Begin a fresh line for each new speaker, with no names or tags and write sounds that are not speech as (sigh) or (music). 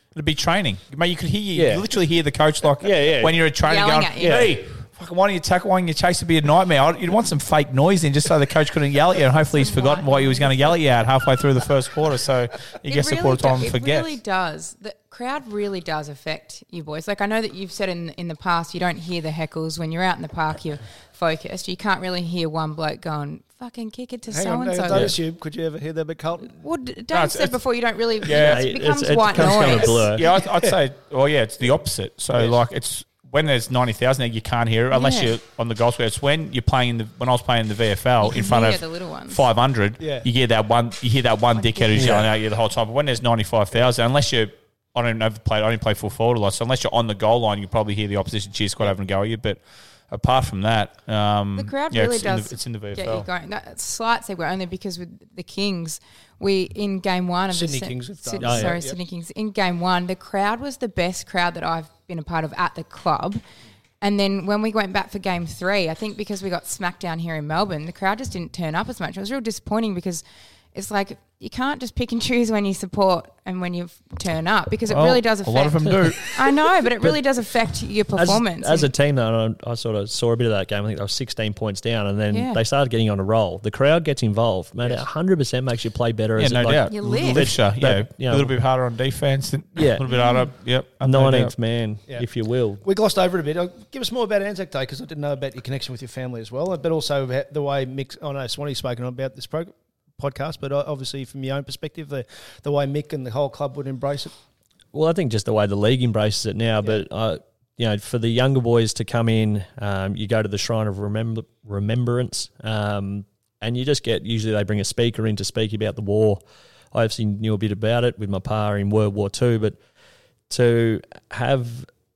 It'd be training. Mate, you could hear you,
Yeah.
you literally hear the coach like when you're a trainer
Yelling
going,
at you. Yeah.
hey, fucking why don't you tackle, why don't you chase? It'd be a nightmare. I'd- You'd want some fake noise in just so the coach couldn't yell at you. And hopefully he's forgotten why he was going to yell at you at halfway through the first quarter. So you get the quarter
do-
time and
it
forget.
really does. The crowd really does affect you boys. Like I know that you've said in in the past, you don't hear the heckles when you're out in the park. You're focused. You can't really hear one bloke going fucking kick it to
Hang
so
on,
and
no,
so.
don't assume. Could you ever hear that, but Carlton?
Well, D- Dave
it's-
said
it's-
before you don't really.
Yeah,
it
it-
becomes
it's- it
white
becomes
noise.
kind of a blur.
Yeah, I'd, I'd say, well, yeah, it's the opposite. So,
Yes.
like, it's when there's 90,000 there, you can't hear it unless
Yeah.
you're on the golf course. It's when you're playing in the, when I was playing in the
You
VFL
can
in front
hear
of
the little ones.
500,
Yeah.
you hear that one, you hear that one dickhead who's
Yeah.
yelling at you the whole time. But when there's 95,000, unless you're, I don't know, I've played, I only play full forward a lot. So, unless you're on the goal line, you probably hear the opposition cheer squad having a go at you. But apart from that, um,
The crowd
yeah,
really
it's
does.
In the, it's in the VFL.
Get you going. That slight segue only because with the Kings, we in game one of
Sydney
the Sy-
Kings have
Syd-
done that. Oh, yeah.
sorry,
Yep.
Sydney Kings. In game one, the crowd was the best crowd that I've been a part of at the club. And then when we went back for game three, I think because we got smacked down here in Melbourne, the crowd just didn't turn up as much. It was real disappointing because it's like you can't just pick and (laughs) choose when you support and when you f- turn up because it
Well,
really does
a
affect.
lot of them do.
(laughs) I know, but it
But
really does affect your
As-
performance.
As, a
And-
team, though, I, I sort of saw a bit of that game. I think they were 16 points down, and then
Yeah.
they started getting on a roll. The crowd gets involved. Man, it 100% makes you play better.
Yeah,
as it,
no
like,
doubt. You live. Lifts ya, yeah. A little bit harder on defense. A little bit harder. Yep. no doubt.
19th man,
Yeah.
if you will.
We glossed over it a bit. Uh, Give us more about Anzac Day because I didn't know about your connection with your family as well, uh, but also about the way Mick. I know Swanee's spoken about this pro- podcast, but uh, obviously from your own perspective, the the way Mick and the whole club would embrace it.
Well, I think just the way the league embraces it now, but uh, you know, for the younger boys to come in, um, you go to the Shrine of Remember- Remembrance, um, and you just get. Usually, they bring a speaker in to speak about the war. I obviously knew a bit about it with my pa in World War Two, but to have